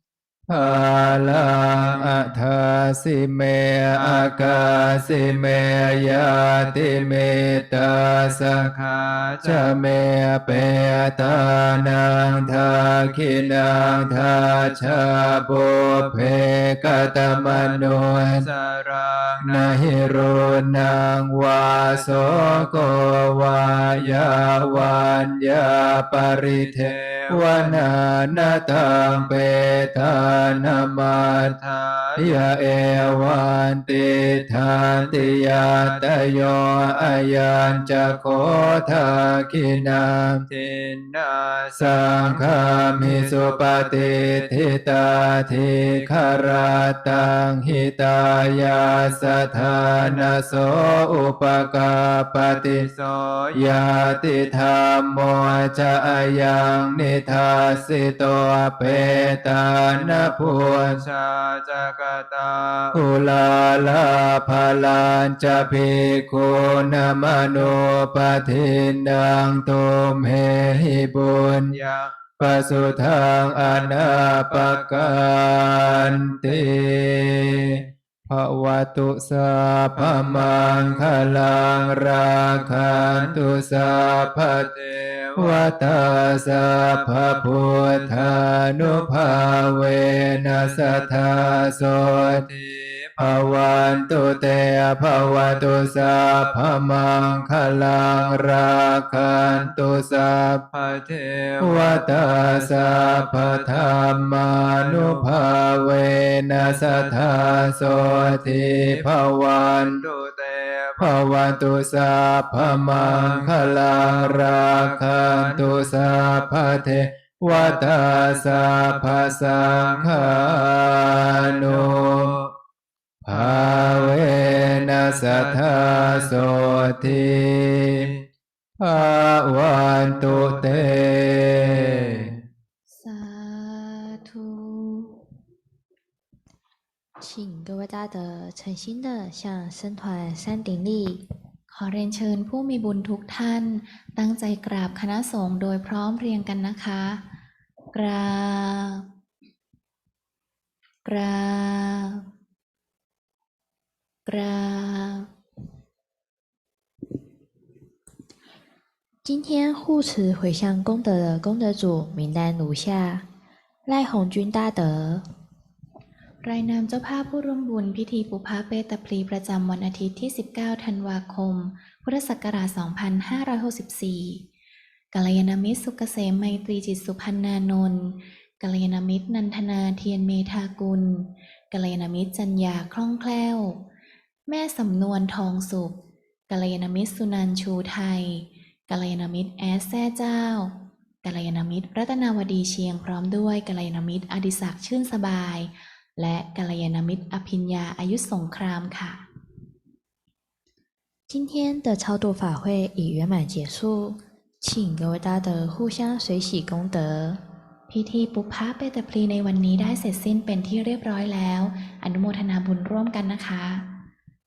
ภาลังอัฏฐาสิเมอากาสิเมยาติเมตาสขาจะเมเปตานังทาคินังทาชาบุเพกตมโนสรังนาหิรุนังวาโสโกวายาวันยาปริเทวนานาตังเปตานามาทายาเอวันติทานติยาตโยอายัญจะโคทาคินามทินาสังฆามิสุปฏิทิตาทิคาราตังหิตายาสถานโสอุปกาปฏิโสยาติธรรมโมจะยังนิทาสิโตเปตานพุชชาจักตาอุลาลาภาลานจะภิกขุนมโนปทินังตุมเหหิบุญยาปสุทางอนาปกันติ ภวตุสาพมังคลังราคันตุสาพเทเทวตาสัพพพุทธานุภาเวนัสทธาโสติ ภวันตุเตภวตุสัพพมังคลังราคันตุสัพพเทวตาสัพพธรรมานุภาเวนัสทธาโสติภวันตุเตภวันตุสัพพมังคลังราคันตุสัพพเทวตาสัพพสังฆานุ สัทธาโสติภาวันตุเต สาธุ请各位大德诚心的向僧团三顶礼。ขอเรียนเชิญผู้มีบุญทุกท่าน ตั้งใจกราบคณะสงฆ์โดยพร้อมเรียงกันนะคะ กราบ กราบ กราบ今天护持回向功德的功德主名单如下：赖红军大德，รายนามเจ้าภาพผู้ร่วมบุญพิธีปุพพเปตพลีประจำวันอาทิตย์ที่ 19 ธันวาคม พุทธศักราช 2564กัลยาณมิตรสุกเกษมไมตรีจิตสุพรรณานนท์กัลยาณมิตรนันทนาเทียนเมธากุลกัลยาณมิตรจัญญาคล่องแคล่ว แม่สำนวนทองสุขกัลยาณมิตรสุนันชูไทยกัลยาณมิตรแอสแซ่เจ้ากัลยาณมิตรรัตนาวดีเชียงพร้อมด้วยกัลยาณมิตรอดิศักดิ์ชื่นสบาย และกัลยาณมิตรอภิญญาอายุสงครามค่ะ今天的超度法会已圆满结束，请各位大德互相随喜功德。พิธีปุพพะเปตพลีในวันนี้ได้เสร็จสิ้นเป็นที่เรียบร้อยแล้ว อนุโมทนาบุญร่วมกันนะคะ